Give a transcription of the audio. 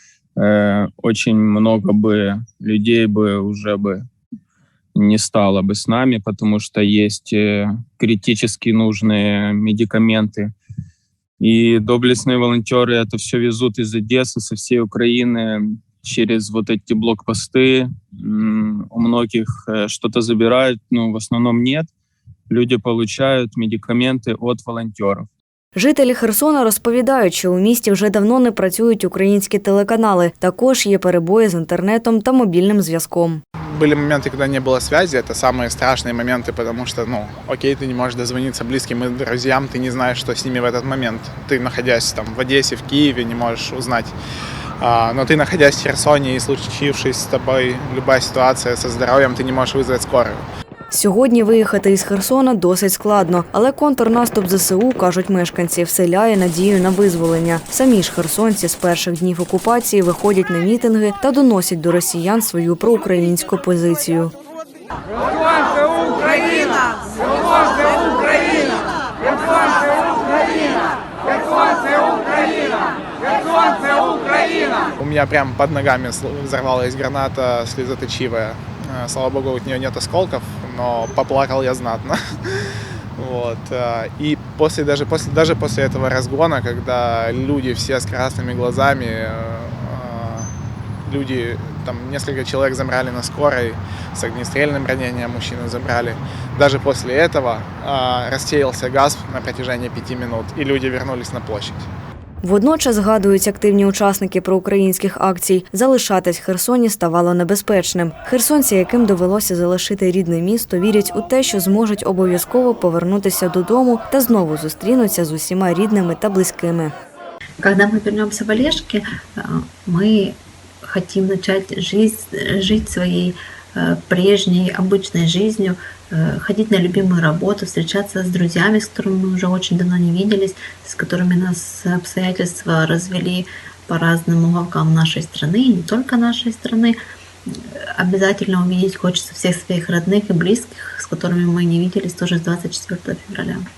э, очень много бы людей бы уже бы не стало бы с нами, потому что есть э, критически нужные медикаменты. И доблестные волонтеры это все везут из Одессы, со всей Украины через вот эти блокпосты. У многих э, что-то забирают, но в основном нет. Люди получают медикаменты от волонтеров. Жителі Херсона розповідають, що у місті вже давно не працюють українські телеканали. Також є перебої з інтернетом та мобільним зв'язком. Були моменти, коли не було зв'язку, це самі страшні моменти, тому що ну окей, ти не можеш дозвонитися близьким друзям, ти не знаєш, що з ними в этот момент. Ти знаходясь там в Одесі, в Києві, не можеш узнати. Но ну, ты, находясь в Херсоне и случившись с тобой любая ситуация со здоровьем, ты не можешь вызвать скорую. Сьогодні виїхати із Херсона досить складно, але контрнаступ ЗСУ, кажуть мешканці, вселяє надію на визволення. Самі ж херсонці з перших днів окупації виходять на мітинги та доносять до росіян свою проукраїнську позицію. Україна! Україна! Україна! У меня прям под ногами взорвалась граната слезоточивая. Э, Слава богу, от нее нет осколков, но поплакал я знатно. Вот. э, И после, даже, после, даже после этого разгона, когда люди все с красными глазами, э, люди, там несколько человек забрали на скорой, с огнестрельным ранением мужчину забрали. Даже после этого рассеялся газ на протяжении пяти минут, и люди вернулись на площадь. Водночас згадують активні учасники проукраїнських акцій. Залишатись в Херсоні ставало небезпечним. Херсонці, яким довелося залишити рідне місто, вірять у те, що зможуть обов'язково повернутися додому та знову зустрінуться з усіма рідними та близькими. Когда ми вернемся в Олежке, мы хотим начать жити жить своей Э, прежней обычной жизнью, э, ходить на любимую работу, встречаться с друзьями, с которыми мы уже очень давно не виделись, с которыми нас обстоятельства развели по разным уголкам нашей страны, и не только нашей страны. Обязательно увидеть хочется всех своих родных и близких, с которыми мы не виделись тоже с 24 февраля.